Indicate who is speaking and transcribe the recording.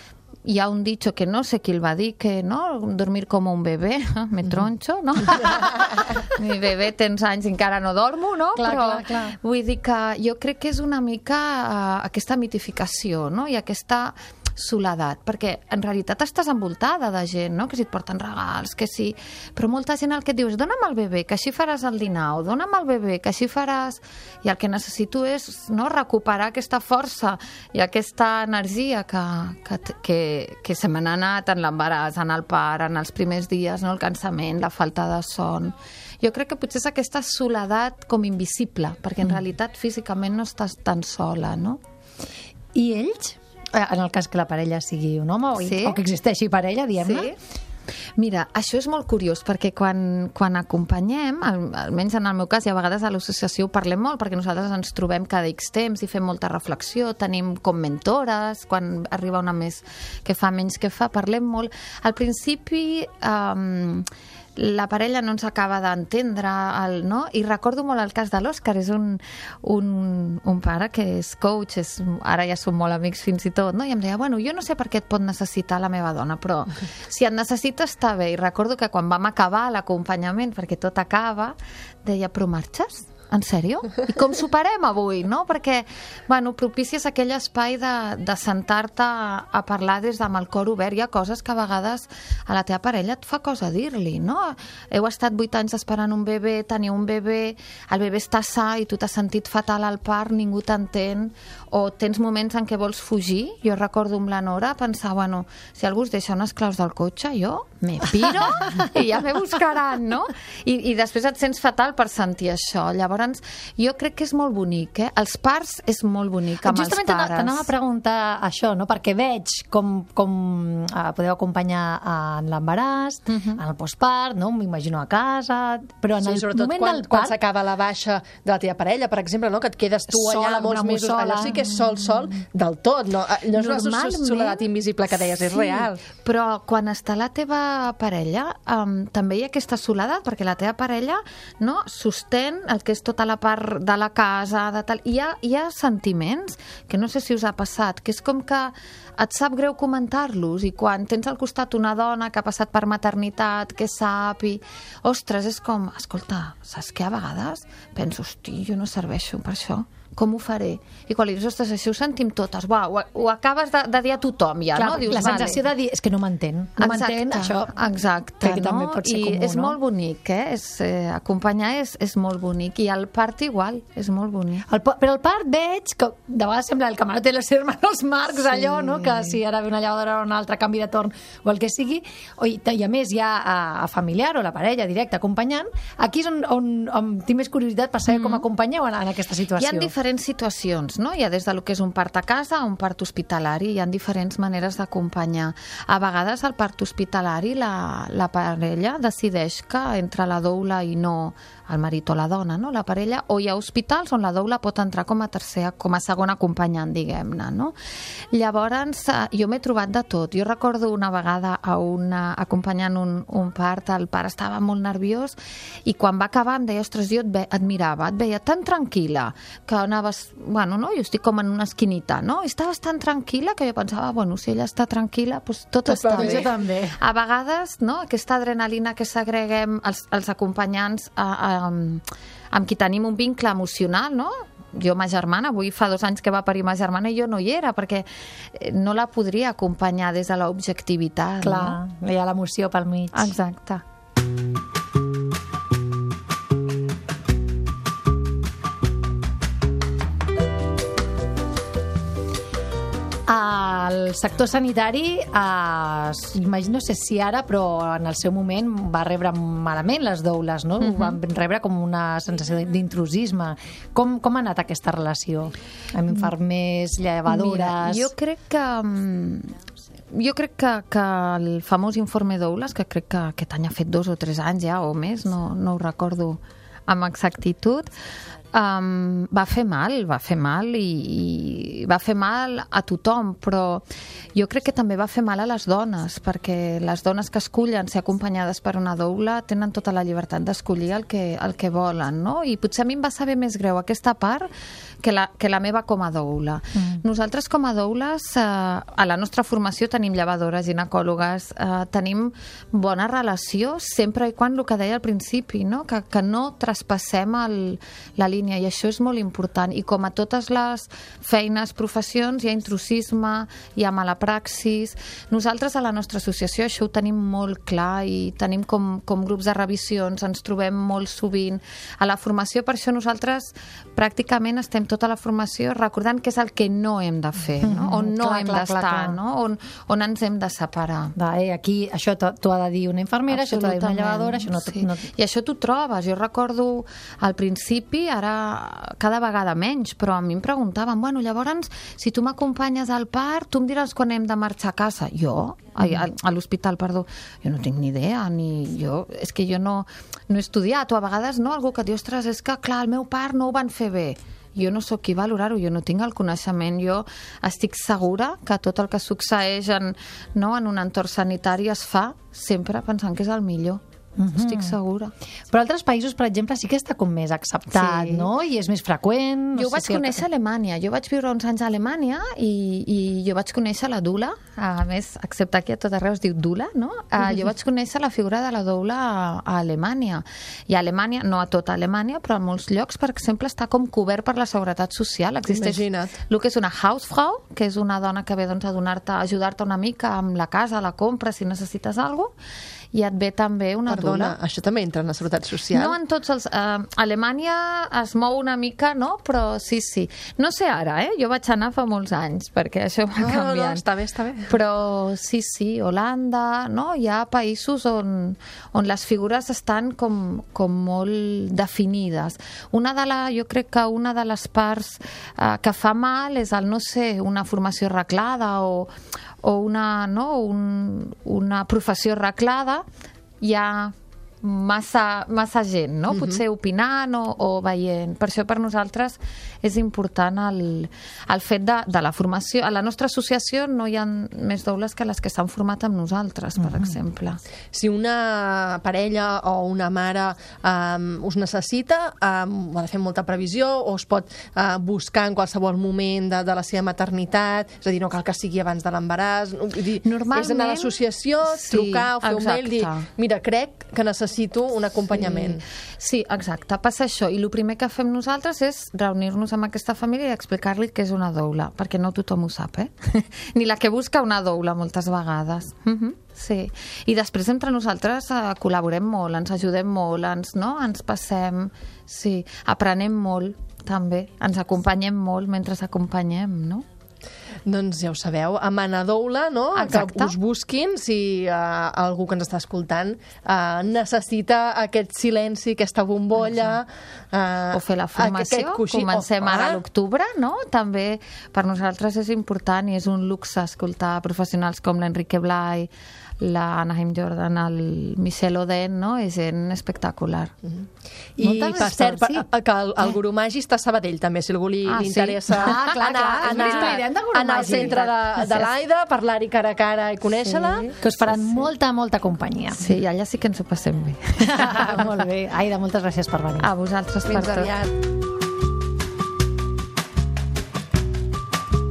Speaker 1: hi ha un dicho que no sé qui el va dir, que no, dormir com un bebè, me tronxo, no? Mi bebè tens anys i encara no dormo, no?
Speaker 2: Clar,
Speaker 1: Però
Speaker 2: clar, clar.
Speaker 1: vull dir que jo crec que és una mica uh, aquesta mitificació, no? I aquesta soledat, perquè en realitat estàs envoltada de gent, no? que si et porten regals, que sí... Però molta gent el que et diu és dona'm el bebè, que així faràs el dinar, o dona'm el bebè, que així faràs... I el que necessito és no, recuperar aquesta força i aquesta energia que, que, que, que se me n'ha anat en l'embaràs, en el part, en els primers dies, no? el cansament, la falta de son... Jo crec que potser és aquesta soledat com invisible, perquè en realitat físicament no estàs tan sola, no?
Speaker 2: I ells, en el cas que la parella sigui un home o,
Speaker 1: Sí.
Speaker 2: o que existeixi parella, diem-ne,
Speaker 1: Mira, això és molt curiós perquè quan, quan acompanyem, al, almenys en el meu cas i a vegades a l'associació ho parlem molt perquè nosaltres ens trobem cada X temps i fem molta reflexió, tenim com mentores, quan arriba una més que fa menys que fa, parlem molt. Al principi... Um, la parella no ens acaba d'entendre, el- no? i recordo molt el cas de l'Òscar, és un, un, un pare que és coach, és, ara ja som molt amics fins i tot, no? i em deia, bueno, jo no sé per què et pot necessitar la meva dona, però si et necessita està bé, i recordo que quan vam acabar l'acompanyament, perquè tot acaba, deia, però marxes? En sèrio? I com superem avui, no? Perquè, bueno, propicies aquell espai de, de sentar-te a, a parlar des amb el cor obert. Hi ha coses que a vegades a la teva parella et fa cosa dir-li, no? Heu estat vuit anys esperant un bebè, teniu un bebè, el bebè està sa i tu t'has sentit fatal al part, ningú t'entén, o tens moments en què vols fugir. Jo recordo amb la Nora pensar, bueno, si algú us deixa unes claus del cotxe, jo me piro i ja me buscaran, no? I, I després et sents fatal per sentir això. Llavors, jo crec que és molt bonic, eh? Els parts és molt bonic amb
Speaker 2: Justament
Speaker 1: els pares.
Speaker 2: t'anava a preguntar això, no? perquè veig com, com uh, podeu acompanyar en l'embaràs, uh
Speaker 1: Mhm.
Speaker 2: -huh. en el postpart, no? m'imagino a casa, però en
Speaker 3: Sí,
Speaker 2: el
Speaker 3: sobretot
Speaker 2: moment
Speaker 3: quan,
Speaker 2: del
Speaker 3: quan
Speaker 2: part...
Speaker 3: s'acaba la baixa de la teva parella, per exemple, no? que et quedes tu
Speaker 2: Sol,
Speaker 3: allà molts mesos,
Speaker 2: mussola.
Speaker 3: allò sí que és sol, sol, del tot, no, Eh, no és una soledat invisible que deies, és real.
Speaker 1: Però quan està la teva parella, um, també hi ha aquesta soledat, perquè la teva parella no, sostén el que és tota la part de la casa, de tal. Hi ha, hi ha sentiments que no sé si us ha passat, que és com que et sap greu comentar-los i quan tens al costat una dona que ha passat per maternitat, que sap i... Ostres, és com, escolta, saps què a vegades? Penso, hosti, jo no serveixo per això com ho faré? I quan li dius, ostres, això ho sentim totes, Uau, ho, ho acabes de, de dir a tothom ja,
Speaker 2: Clar,
Speaker 1: no? Dius,
Speaker 2: la sensació de dir, és que no m'entén, no m'entén, això
Speaker 1: exacte, no?
Speaker 2: també pot ser
Speaker 1: I
Speaker 2: comú,
Speaker 1: és
Speaker 2: no?
Speaker 1: molt bonic, eh? És, eh? Acompanyar és, és molt bonic. I el part igual, és molt bonic.
Speaker 2: El, però el part veig que de vegades sembla el camarote de los hermanos Marx, sí. allò, no? que si ara ve una llevadora o un altre canvi de torn o el que sigui, o, i, i a més hi ha a, a familiar o la parella directa acompanyant, aquí és on, on, on tinc més curiositat per saber mm. com acompanyeu en, en aquesta
Speaker 1: Hi
Speaker 2: situació.
Speaker 1: ha diferents situacions, no? Hi ha des del que és un part a casa un part hospitalari, hi ha diferents maneres d'acompanyar. A vegades al part hospitalari la, la parella decideix que entre la doula i no el marit o la dona, no? la parella, o hi ha hospitals on la doula pot entrar com a tercera, com a segona acompanyant, diguem-ne. No? Llavors, eh, jo m'he trobat de tot. Jo recordo una vegada a una, acompanyant un, un part, el pare estava molt nerviós i quan va acabar em deia, ostres, jo et, ve, et mirava, et veia tan tranquil·la que anaves, bueno, no? jo estic com en una esquinita, no? I estaves tan tranquil·la que jo pensava, bueno, si ella està tranquil·la, doncs tot,
Speaker 2: Tot
Speaker 1: està
Speaker 2: bé. també.
Speaker 1: A vegades, no?, aquesta adrenalina que segreguem els, els acompanyants a, a, amb qui tenim un vincle emocional, no?, jo, ma germana, avui fa dos anys que va parir ma germana i jo no hi era, perquè eh, no la podria acompanyar des de l'objectivitat.
Speaker 2: Clar, hi ha l'emoció pel mig.
Speaker 1: No? Exacte.
Speaker 2: El sector sanitari, eh, imagino, no sé si ara, però en el seu moment va rebre malament les doules, no?
Speaker 1: Mhm.
Speaker 2: Ho Van rebre com una sensació d'intrusisme. Com, com ha anat aquesta relació? Amb infermers, llevadores...
Speaker 1: Mira, jo crec que... mm, Jo crec que, que el famós informe Doulas, que crec que aquest any ha fet dos o tres anys ja o més, no, no ho recordo amb exactitud, um, va fer mal, va fer mal i, i va fer mal a tothom, però jo crec que també va fer mal a les dones, perquè les dones que escullen ser acompanyades per una doula tenen tota la llibertat d'escollir el, que, el que volen, no? I potser a mi em va saber més greu aquesta part que la, que la meva com a doula. Mm. Nosaltres com a doules, eh, a la nostra formació tenim llevadores, ginecòlogues, eh, tenim bona relació sempre i quan el que deia al principi, no? que, que no traspassem el, la línia i això és molt important i com a totes les feines, professions hi ha intrusisme, hi ha mala praxis nosaltres a la nostra associació això ho tenim molt clar i tenim com, com grups de revisions, ens trobem molt sovint a la formació, per això nosaltres pràcticament estem tota la formació recordant què és el que no hem de fer, no? on no
Speaker 2: Clar,
Speaker 1: hem d'estar, no? on, on ens hem de separar.
Speaker 2: Va, eh, aquí això t'ho ha de dir una infermera, això t'ho ha de dir una llevadora, això no...
Speaker 1: sí.
Speaker 2: no...
Speaker 1: I això t'ho trobes. Jo recordo al principi, ara cada vegada menys, però a mi em preguntaven, bueno, llavors, si tu m'acompanyes al part, tu em diràs quan hem de marxar a casa. Jo? Ai, a, a l'hospital, perdó. Jo no tinc ni idea, ni jo... És que jo no, no he estudiat, o a vegades no, algú que diu, ostres, és que clar, el meu part no ho van fer bé jo no sóc qui valorar-ho, jo no tinc el coneixement, jo estic segura que tot el que succeeix en, no, en un entorn sanitari es fa sempre pensant que és el millor. Estic segura.
Speaker 2: Però altres països, per exemple, sí que està com més acceptat,
Speaker 1: Sí.
Speaker 2: no? I és més freqüent. No
Speaker 1: jo
Speaker 2: sé
Speaker 1: vaig
Speaker 2: si
Speaker 1: conèixer a Alemanya. Jo vaig viure uns anys a Alemanya i, i jo vaig conèixer la dula. A més, excepte aquí a tot arreu es diu dula, no? Uh, jo vaig conèixer la figura de la doula a, a Alemanya. I a Alemanya, no a tota Alemanya, però a molts llocs, per exemple, està com cobert per la seguretat social. Existeix
Speaker 3: Imagina't.
Speaker 1: el que és una Hausfrau, que és una dona que ve doncs, a donar-te, a ajudar-te una mica amb la casa, la compra, si necessites alguna cosa, i et ve també una
Speaker 3: Perdona,
Speaker 1: dula.
Speaker 3: això també entra en la seguretat social?
Speaker 1: No en tots els... Uh, Alemanya es mou una mica, no? Però sí, sí. No sé ara, eh? Jo vaig anar fa molts anys, perquè això va
Speaker 3: No, no, no,
Speaker 1: canviant.
Speaker 3: està bé, està bé.
Speaker 1: Però sí, sí, Holanda, no? Hi ha països on, on les figures estan com, com molt definides. Una de la, jo crec que una de les parts eh, que fa mal és el, no sé, una formació arreglada o, o una, no? Un, una professió arreglada, hi ha massa, massa gent, no? Potser opinant o, o veient. Per això per nosaltres és important el, el fet de, de la formació. A la nostra associació no hi ha més doules que les que s'han format amb nosaltres, per exemple.
Speaker 3: Si una parella o una mare um, us necessita, um, ha de fer molta previsió o es pot uh, buscar en qualsevol moment de, de la seva maternitat, és a dir, no cal que sigui abans de l'embaràs,
Speaker 1: Normalment,
Speaker 3: és anar a l'associació,
Speaker 1: sí,
Speaker 3: trucar o fer un mail, dir,
Speaker 1: exacte.
Speaker 3: mira, crec que necessito un acompanyament.
Speaker 1: Sí, exacte, passa això. I el primer que fem nosaltres és reunir-nos amb aquesta família i explicar-li què és una doula, perquè no tothom ho sap, eh? Ni la que busca una doula moltes vegades. Uh -huh. Sí. I després entre nosaltres eh, col·laborem molt, ens ajudem molt, ens, no? ens passem... Sí, aprenem molt, també. Ens acompanyem molt mentre acompanyem, no?
Speaker 3: Doncs ja ho sabeu, a Manadoula, no?
Speaker 1: Exacte.
Speaker 3: que us busquin si uh, algú que ens està escoltant uh, necessita aquest silenci, aquesta bombolla... Uh,
Speaker 1: o fer la formació, comencem
Speaker 3: oh,
Speaker 1: ara a
Speaker 3: ah,
Speaker 1: l'octubre, no? També per nosaltres és important i és un luxe escoltar professionals com l'Enrique Blai, la Anaheim Jordan, el Michel Oden, no? És gent espectacular.
Speaker 3: I
Speaker 1: Molta
Speaker 3: per cert,
Speaker 1: sí.
Speaker 3: pa- que el, el Guru Magi està a Sabadell també, si algú li,
Speaker 1: Ah,
Speaker 3: li
Speaker 1: sí?
Speaker 3: interessa
Speaker 2: Ah, clar,
Speaker 3: anar, anar,
Speaker 2: Guru
Speaker 3: anar al centre de, de l'Aida, parlar-hi cara a cara i conèixer-la.
Speaker 2: Que us faran molta, molta companyia.
Speaker 1: Sí, allà sí que ens ho passem bé.
Speaker 2: Molt bé. Aida, moltes gràcies per venir.
Speaker 1: A vosaltres per
Speaker 3: Fins
Speaker 1: tot.